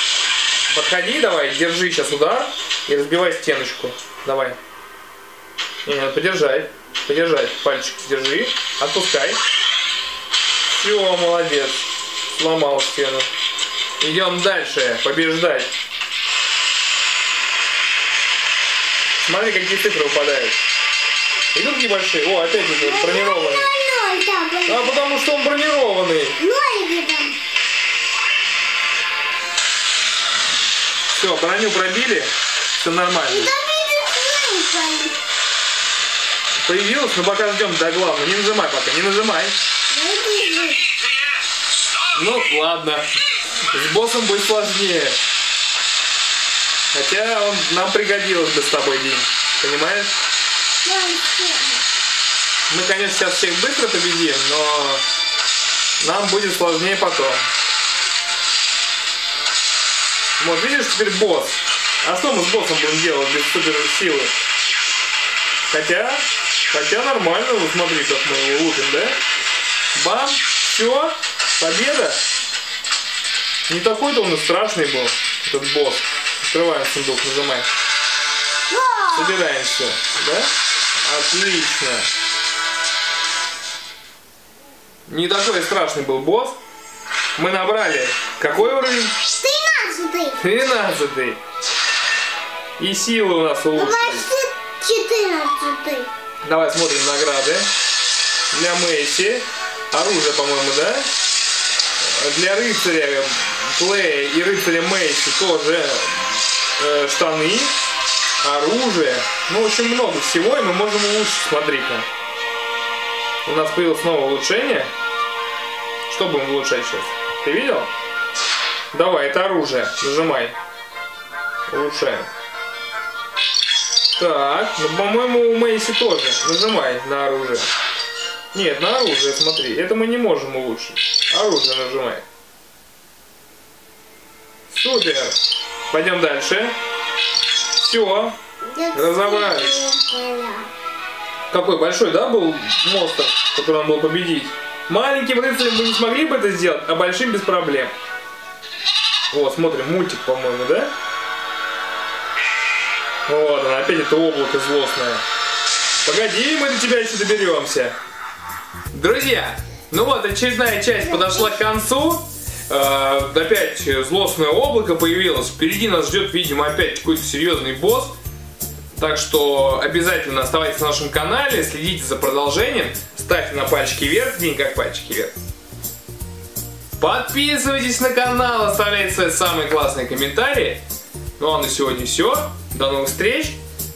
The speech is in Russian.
Подходи, давай, держи сейчас удар и разбивай стеночку. Давай. Не, надо подержать. Подержать. Пальчик держи. Отпускай. Все, молодец. Сломал стену. Идем дальше. Побеждать. Смотри, какие цифры выпадают. Идут какие большие. О, опять идет бронированный. Ноль там. А потому что он бронированный. Там. Все, броню пробили. Все нормально. Появилось, но пока ждем до главного. Не нажимай пока, не нажимай. Ну, ладно. С боссом будет сложнее. Хотя он нам пригодилось бы с тобой, Дим. Понимаешь? Мы, конечно, сейчас всех быстро победим, но нам будет сложнее потом. Вот, видишь, теперь босс. А что мы с боссом будем делать без супер силы? Хотя, хотя нормально, вот смотри, как мы его лупим, да? Бам, все, победа. Не такой-то он и страшный был, этот босс. Открываем сундук, нажимаем. Во. Собираем все, да? Отлично. Не такой страшный был босс. Мы набрали какой уровень? Тринадцатый. 13. И силы у нас улучшились. Двадцать четырнадцатый. Давай смотрим награды. Для Мэйси. Оружие, по-моему, да? Для рыцаря Клея и рыцаря Мэйси тоже э, штаны, оружие. Ну, очень много всего, и мы можем улучшить, смотри-ка. У нас появилось новое улучшение. Что будем улучшать сейчас? Ты видел? Давай, это оружие. Нажимай. Улучшаем. Так, ну, по-моему, у Мэйси тоже. Нажимай на оружие. Нет, на оружие, смотри. Это мы не можем улучшить. Оружие нажимай. Супер. Пойдем дальше. Все. Разобрались. Какой большой, да, был монстр, который нам был победить? Маленьким рыцарем мы не смогли бы это сделать, а большим без проблем. Вот, смотрим, мультик, по-моему, да? Вот он, опять это облако злостное. Погоди, мы до тебя еще доберемся. Друзья, ну вот, очередная часть подошла к концу. Э, опять злостное облако появилось. Впереди нас ждет, видимо, опять какой-то серьезный босс. Так что обязательно оставайтесь на нашем канале, следите за продолжением, ставьте на пальчики вверх, день как пальчики вверх. Подписывайтесь на канал, оставляйте свои самые классные комментарии. Ну а на сегодня все. До новых встреч.